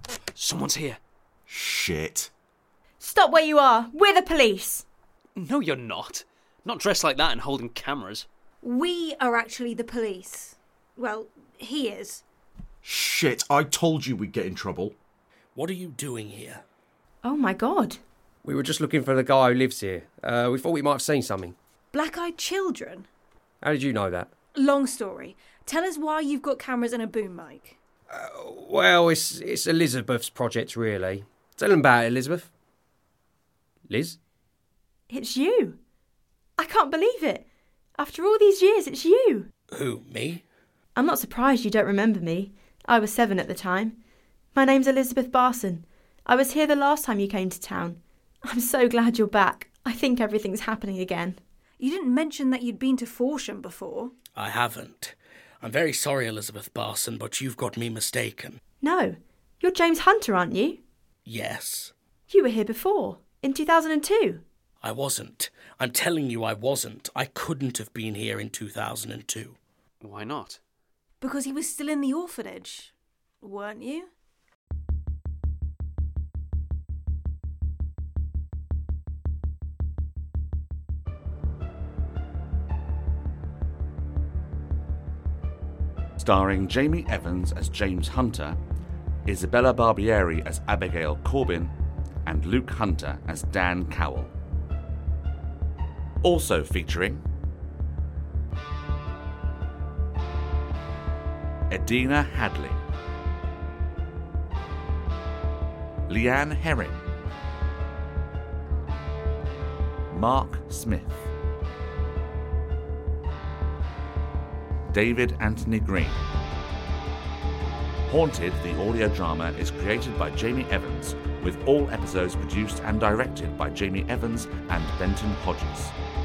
Someone's here. Shit. Stop where you are. We're the police. No, you're not. Not dressed like that and holding cameras. We are actually the police. Well, he is. Shit, I told you we'd get in trouble. What are you doing here? Oh my god. We were just looking for the guy who lives here. Uh, we thought we might have seen something. Black eyed children? How did you know that? Long story. Tell us why you've got cameras and a boom mic. Well, it's it's Elizabeth's project, really. Tell them about it, Elizabeth. Liz? It's you. I can't believe it. After all these years, it's you. Who, me? I'm not surprised you don't remember me. I was seven at the time. My name's Elizabeth Barson. I was here the last time you came to town. I'm so glad you're back. I think everything's happening again. You didn't mention that you'd been to Forsham before. I haven't. I'm very sorry, Elizabeth Barson, but you've got me mistaken. No, you're James Hunter, aren't you? Yes. You were here before, in 2002. I wasn't. I'm telling you, I wasn't. I couldn't have been here in 2002. Why not? Because he was still in the orphanage, weren't you? starring Jamie Evans as James Hunter, Isabella Barbieri as Abigail Corbin, and Luke Hunter as Dan Cowell. Also featuring Edina Hadley, Leanne Herring, Mark Smith. David Anthony Green. Haunted, the audio drama, is created by Jamie Evans, with all episodes produced and directed by Jamie Evans and Benton Hodges.